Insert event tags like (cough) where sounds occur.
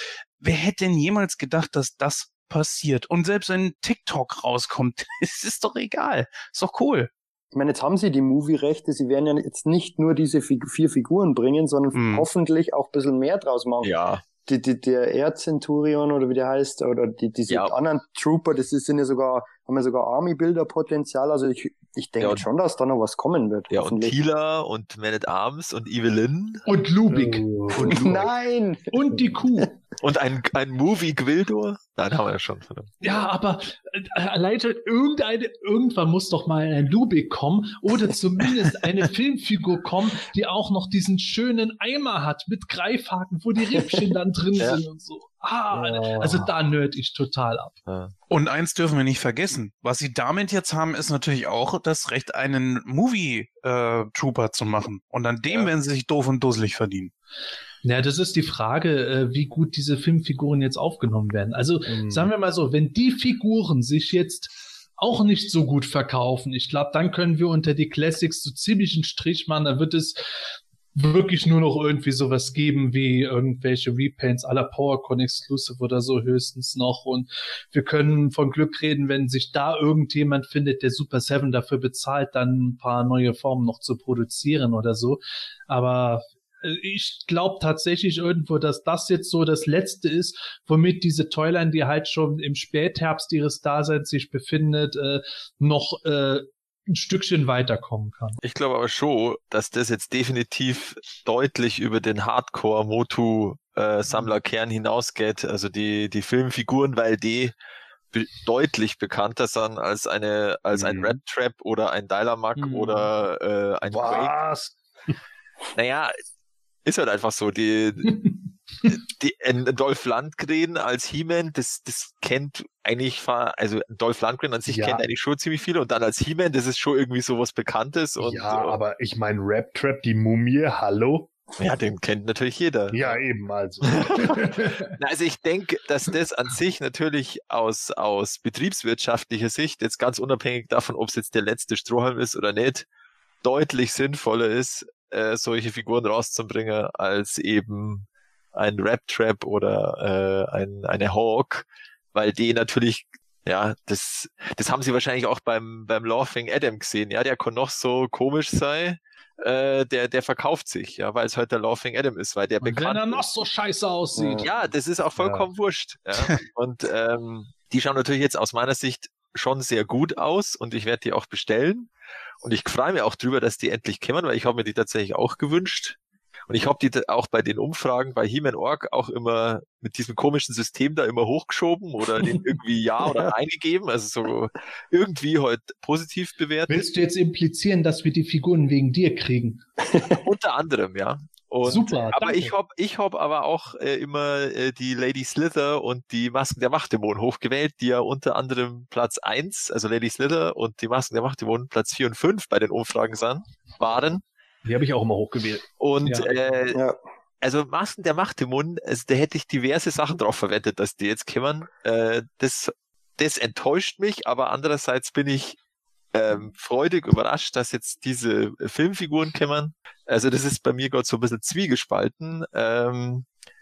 Wer hätte denn jemals gedacht, dass das passiert? Und selbst wenn TikTok rauskommt, (laughs) es ist doch egal. Ist doch cool. Ich meine, jetzt haben sie die Movie-Rechte, sie werden ja jetzt nicht nur diese Fig vier Figuren bringen, sondern Mhm. hoffentlich auch ein bisschen mehr draus machen. Ja, Die, die, der Erzenturion oder wie der heißt, oder die, diese Ja. anderen Trooper, das ist, sind ja sogar, haben ja sogar Army-Bilder-Potenzial. Also ich, ich denke Ja, und- schon, dass da noch was kommen wird. ja, und hoffentlich. Tila und Man at Arms und Evelyn Und Lubik. Oh. Und, (laughs) Nein! und die Kuh. (laughs) und ein, ein Movie Gwildor. Nein, haben wir ja schon. Ja, aber äh, allein schon irgendeine, irgendwann muss doch mal ein Lubik kommen oder zumindest eine (laughs) Filmfigur kommen, die auch noch diesen schönen Eimer hat mit Greifhaken, wo die Rippchen dann drin Ja. sind und so. Ah, Ja. also da nerd ich total ab. Ja. Und eins dürfen wir nicht vergessen. Was sie damit jetzt haben, ist natürlich auch das Recht, einen Movie-Trooper zu machen. Und an dem Ja. werden sie sich doof und dusselig verdienen. Ja, das ist die Frage, äh, wie gut diese Filmfiguren jetzt aufgenommen werden. Also Mhm. sagen wir mal so, wenn die Figuren sich jetzt auch nicht so gut verkaufen, ich glaube, dann können wir unter die Classics so ziemlich einen Strich machen. Da wird es wirklich nur noch irgendwie sowas geben wie irgendwelche Repaints aller PowerCon Exclusive oder so höchstens noch. Und wir können von Glück reden, wenn sich da irgendjemand findet, der Super 7 dafür bezahlt, dann ein paar neue Formen noch zu produzieren oder so. Aber ich glaube tatsächlich irgendwo, dass das jetzt so das Letzte ist, womit diese Toyline, die halt schon im Spätherbst ihres Daseins sich befindet, äh, noch äh, ein Stückchen weiterkommen kann. Ich glaube aber schon, dass das jetzt definitiv deutlich über den Hardcore-Motu-Sammlerkern hinausgeht. Also die, die Filmfiguren, weil die be deutlich bekannter sind als eine, als ein Mhm. Red Trap oder ein Dylamak Mhm. oder äh, ein Quake. Was? Naja, ist halt einfach so. Die, (laughs) die, Dolph Lundgren als He-Man, das, das kennt eigentlich, also Dolph Lundgren an sich Ja. kennt eigentlich schon ziemlich viele und dann als He-Man, das ist schon irgendwie so was Bekanntes und ja, aber ich meine, Rap Trap, die Mumie, hallo? ja, den kennt natürlich jeder. Ja, eben, also. (laughs) Also ich denke, dass das an sich natürlich aus, aus betriebswirtschaftlicher Sicht, jetzt ganz unabhängig davon, ob es jetzt der letzte Strohhalm ist oder nicht, deutlich sinnvoller ist, äh, solche Figuren rauszubringen, als eben ein Rap-Trap oder äh, ein, eine Hawk, weil die natürlich, ja, das, das haben sie wahrscheinlich auch beim, beim Laughing Adam gesehen, ja, der kann noch so komisch sein, äh, der, der verkauft sich, ja, weil es halt der Laughing Adam ist, weil der Und wenn bekannt er noch so scheiße aussieht. ja, das ist auch vollkommen wurscht. Ja. Und ähm, die schauen natürlich jetzt aus meiner Sicht schon sehr gut aus und ich werde die auch bestellen. Und ich freue mich auch drüber, dass die endlich kommen, weil ich habe mir die tatsächlich auch gewünscht. Und ich habe die auch bei den Umfragen bei He-Man Org auch immer mit diesem komischen System da immer hochgeschoben oder den (laughs) irgendwie Ja oder Nein gegeben. Also so irgendwie heute positiv bewertet. Willst du jetzt implizieren, dass wir die Figuren wegen dir kriegen? (laughs) Unter anderem, ja. Und, Super, Aber danke. ich hab, ich hab aber auch äh, immer äh, die Lady Slither und die Masken der Machtdämonen hochgewählt, die ja unter anderem Platz eins, also Lady Slither und die Masken der Machtdämonen Platz vier und fünf bei den Umfragen sind, waren. Die habe ich auch immer hochgewählt. Und Ja. äh, Ja. also Masken der Machtdämonen, also da hätte ich diverse Sachen drauf verwendet, dass die jetzt kommen. Äh, das, das enttäuscht mich, aber andererseits bin ich ähm, freudig überrascht, dass jetzt diese Filmfiguren kommen. Also das ist bei mir gerade so ein bisschen zwiegespalten. Ähm,